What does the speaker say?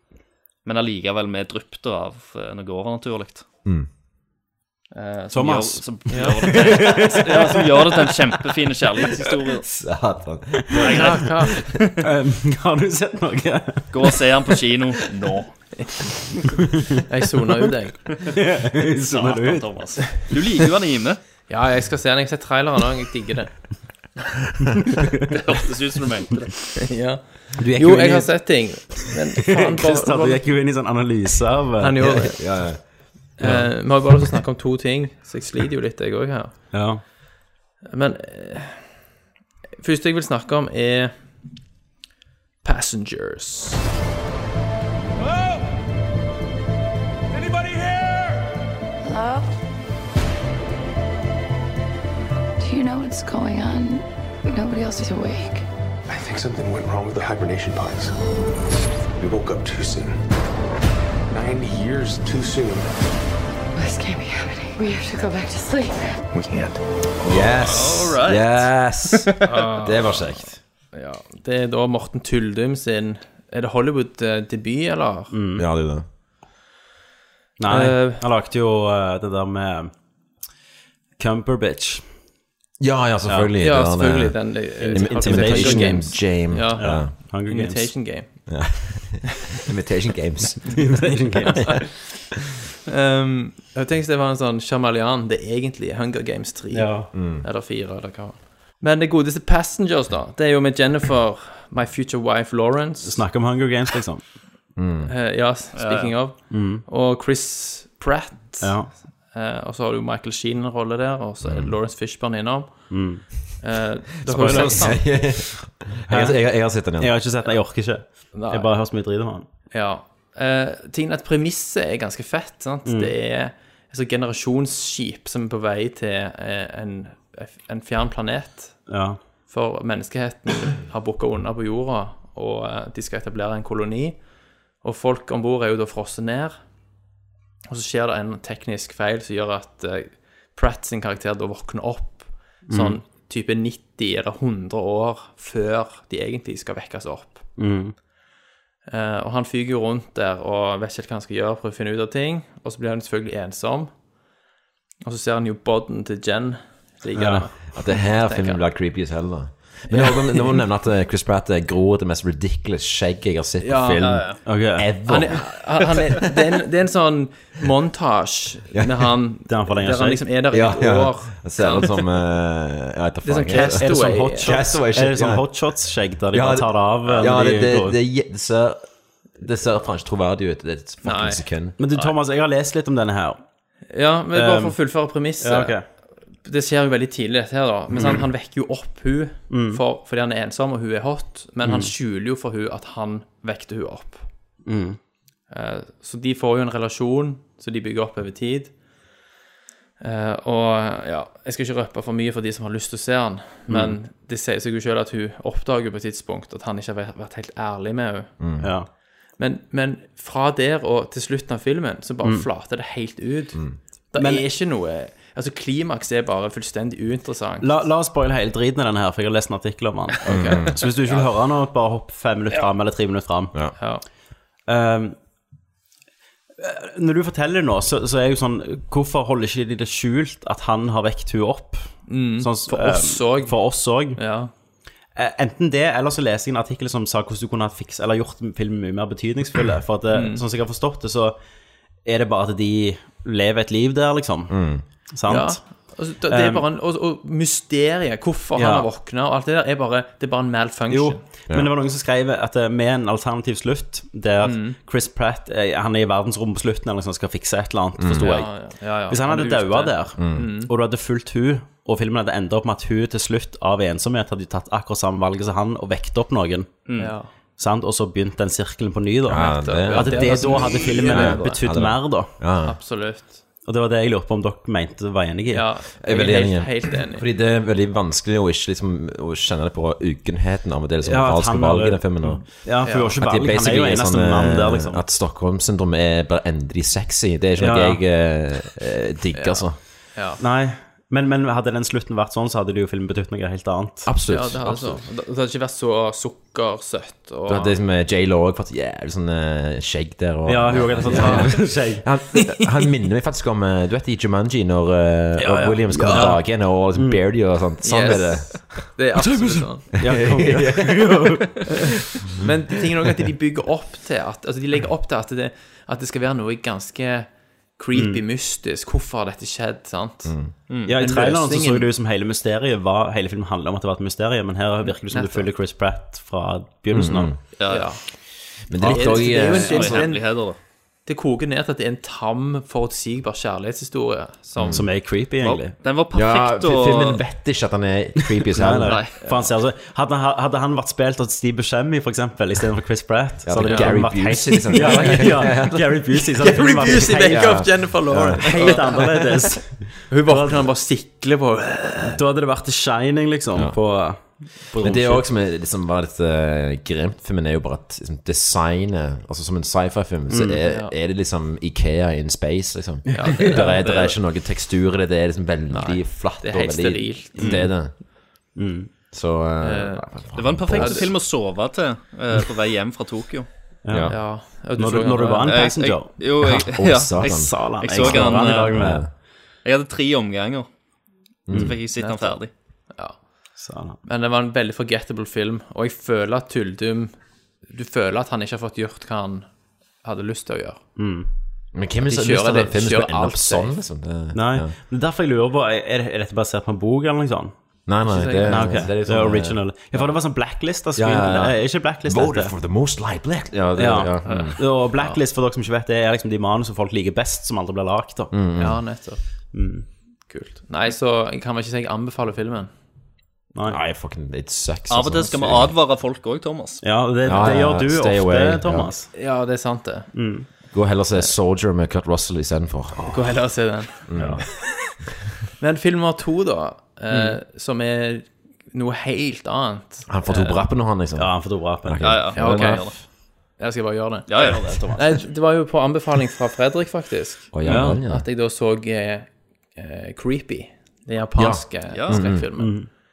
Men allikevel med drypp av eh, noe overnaturlig. Mm. Eh, som Thomas. Gjør, som, gjør det til, ja, som gjør det til en kjempefin kjærlighetshistorie. Satan. Nei. Um, har du sett noe? Gå og se den på kino nå. Jeg soner ut, jeg. Soner du Satan, ut? Thomas. Du liker jo anime. Ja, jeg skal se den. Jeg har sett traileren òg. Jeg digger det. Det hørtes ut som du mente det. ja. Du gikk Jo, inn i- jeg har sett ting. Men faen, Christer, bare, du gikk jo inn i sånn analyse av eh, Han gjorde det. Ja, ja. Eh, Vi har jo bare lyst til å snakke om to ting, så jeg sliter jo litt, jeg òg her. Ja. Men eh, første jeg vil snakke om, er Passengers. What's going on? Nobody else is awake. I think something went wrong with the hibernation pods. We woke up too soon. Nine years too soon. This can't be happening. We have to go back to sleep. We can't. Yes. All right. Yes. Det var kjekt. Ja, det er da Morten Tyldum sin Er det Hollywood-debut, eller? Ja, det er det. Nei, Eh, han lagde jo eh, det der med Cumberbitch. Ja, ja, selvfølgelig. Ja, Det selvfølgelig. Den, uh, Intimidation Imitation Games. Game. Ja. Ja. Hunger Games. Invitation Game. Ja. Imitation Games. Imitation Games. Um, jeg tenkte det var en sånn Shamalian. det egentlige Hunger Games 3. Ja. Eller 4, eller hva. Men det godeste Passengers, da, det er jo med Jennifer, my future wife Lawrence. Snakk om Hunger Games, liksom. Eh, ja, speaking of. Og Chris Pratt. Ja. Eh, og så har du Michael Sheen en rolle der, og så er det Lawrence Fishburne innom. Eh, dere har Spoiler. sett den? jeg, jeg, har- jeg har sett den Jeg har ikke sett den, jeg orker ikke. Nei. Jeg bare hører så mye drit om den. Ja. Eh, tingen er at premisset er ganske fett. Sant? Mm. Det er et sånt generasjonsskip som er på vei til eh, en, en fjern planet. Ja. For menneskeheten har booka unna på jorda, og eh, de skal etablere en koloni. Og folk om bord er jo da frosset ned. Og så skjer det en teknisk feil som gjør at uh, Pratt sin karakter da våkner opp sånn type 90 eller 100 år før de egentlig skal vekkes opp. Mm. Uh, og han fyker jo rundt der og vet ikke helt hva han skal gjøre, prøver å finne ut av ting. Og så blir han selvfølgelig ensom. Og så ser han jo boden til Jen ligge Ja. der. At det her filmen blir creepy selv, da. Men jeg må- jeg må nevne at eh, Chris Pratt er gror det mest ridiculous skjegget jeg har sett på Ja, film ja, ja. Ok. ever. Han er, han er, det, er en, det er en sånn montasje med han Der han Der han liksom er der i et år. Det ser ut som uh, Jeg vet da Det er sånn faen. Er det sånn hotshots-skjegg der de Ja, bare tar det av? eh, Ja, det, de det, det, det ser Det ser faen ikke troverdig ut. Det er et fucking sekund. Men du, Thomas, jeg har lest litt om denne her. Ja, men bare Um, for å fullføre premisset. Ja, ok. Det skjer jo veldig tidlig, dette her, da. Men han, han vekker jo opp hun for, fordi han er ensom, og hun er hot. Men han skjuler jo for hun at han vekte hun opp. Mm. Eh, så de får jo en relasjon som de bygger opp over tid. Eh, og ja, jeg skal ikke røpe for mye for de som har lyst til å se han, men det sier seg jo selv at hun oppdager på et tidspunkt at han ikke har vært- vært helt ærlig med henne. Ja. Men, men fra der og til slutten av filmen så bare flater det helt ut. Det er ikke noe Altså, klimaks er bare fullstendig uinteressant. La, la oss spoile hele driten i denne her, for jeg har lest en artikkel om den. Så hvis du ikke vil høre den, bare hopp fem minutter fram eller tre minutter fram. Ja. Um, når du forteller det nå, så, så er jeg jo sånn Hvorfor holder ikke de det skjult at han har vekt hun opp? Sånn, for oss um. Òg. ja. Enten det, eller så leser jeg en artikkel som sa hvordan du kunne ha fikset Eller gjort filmen mye mer betydningsfull. For at mm. sånn som jeg har forstått det, så er det bare at de lever et liv der, liksom. Sant? ja. Altså, det, er Um, bare en, og, og mysteriet, hvorfor Ja. han har våkna og alt det der, er bare, det er bare en malfunction. Jo, men det var noen som skrev at eh, med en alternativ slutt, der Mm. Chris Pratt Han er i verdensrommet på slutten eller liksom skal fikse et eller annet, forsto ja, jeg. ja, ja, ja. Hvis han hadde daua der, og du hadde fulgt hun og filmen hadde endt opp med at hun til slutt av ensomhet hadde tatt akkurat samme valget som han og vekket opp noen. Ja. Sant? Og så begynte den sirkelen på ny, da. Ja, det- at det, det det da hadde filmen betydd mer, da. Ja. Absolutt. Og det var det jeg lurte på om dere mente var enig i. Ja, Jeg er veldig helt, enig. helt enig. Fordi det er veldig vanskelig å ikke liksom Å kjenne det på ukenheten av det liksom, Ja, at moralske han valg er- i den filmen. Og, Ja, for det var ikke at valg. Han er jo eneste sånn, mann der, eh, liksom. At Stockholm-syndrom er bare endelig sexy. Det er ikke noe ja. jeg eh, eh, digger, altså. Ja. Nei, men, men hadde den slutten vært sånn, så hadde det jo filmen betydd noe helt annet. Ja, Absolutt. det hadde, så. det det hadde ikke vært så sukkersøtt. Og... Du hadde liksom eh, J.Lo òg fått jævlig sånn eh, skjegg der. Og, Ja, hun hadde hadde fått skjegg. Han, han minner meg faktisk om eh, Du vet i Jumanji, når uh, Ja, ja. Williams kommer Ja. tilbake igjen, og liksom Beardy og sånt. Sånn Yes. er det. Det er absolutt sånn. Ja, konge. Men tingen er at de bygger opp til at Altså, de legger opp til at det, at det skal være noe ganske creepy, mystisk. Hvorfor har dette skjedd, sant? Ja, I traileren traileren så, så løsningen- det ut som hele mysteriet var Hele filmen handla om at det var et mysterium, men her virker det som du følger Chris Pratt fra begynnelsen av. Ja, Ja. Men det er litt Det er- òg det Det koker ned til at det er en tam, forutsigbar kjærlighetshistorie som Som er creepy, egentlig. Den var perfekt ja, og filmen vet ikke at han er creepy selv. nei. For han ser altså, hadde, han- hadde han vært spilt av Steve Buscemi, for eksempel, istedenfor Chris Pratt, Ja, så hadde Gary Busey, liksom. ja, ja, Gary Busey. Så hadde Busey opp Jennifer Lawrence. Helt annerledes. Hun bare kan bare sikle på Da hadde det vært The Shining, liksom, på Men det er òg også som er, liksom, var litt uh, grimt. Filmen er jo bare at liksom, designet Altså Som en sci-fi-film, så er, er det liksom Ikea in space, liksom. det er- der, er, der er ikke noe tekstur i det. Det er liksom veldig flatt. det er helt veldig, sterilt. Det er det. Så eh, Det var en perfekt film å sove til på vei hjem fra Tokyo. ja. Ja. ja Når du, når du var en Jeg- passenger. Jeg, jo, jeg, ja, oh, jeg, Salan. jeg Jeg så han i dag med Jeg hadde tre omganger. Så fikk jeg sett den ferdig. Ja. Salan. Men det var en veldig forgettable film, og jeg føler at Tuldum Du føler at han ikke har fått gjort hva han hadde lyst til å gjøre. Men hvem er De det som har lyst til at det- filmen skal ende opp sånn? Liksom? Det, Nei, ja. det er derfor jeg lurer på Er, er dette basert på en bok eller noe sånt? Nei, nei, det, Nei, okay. det er det er sånn, eh, original. Ja, for det var sånn blacklist av screen. ja, ja. Det er ikke blacklist Voted dette. for the most light black. Ja, det, Ja. ja. mm. Og blacklist, for dere som ikke vet det, er liksom de manus som folk liker best, som aldri blir lagd. da. Mm. Ja, nettopp. Kult. Nei, så jeg kan vel ikke si jeg anbefaler filmen. Nei. Nei, fucking, it sucks. Av og til altså. skal vi advare folk òg, Thomas. Ja, det, Ja, det ja, gjør du ofte, away, Thomas. Ja, det er sant, det. Gå heller og se Soldier med Kurt Russell istedenfor. Gå heller og se den. Men film nummer to, da, eh, som er noe helt annet Han får to brappen nå, han, liksom. Ja, han får to brappen. Okay. Ja, ja. Ja, ok. Jeg skal bare gjøre det. Ja, gjør det, Thomas. Nei, det var jo på anbefaling fra Fredrik, faktisk, oh, ja, Ja, ja. at jeg da så eh, eh, Creepy, den japanske Ja. skrekkfilmen.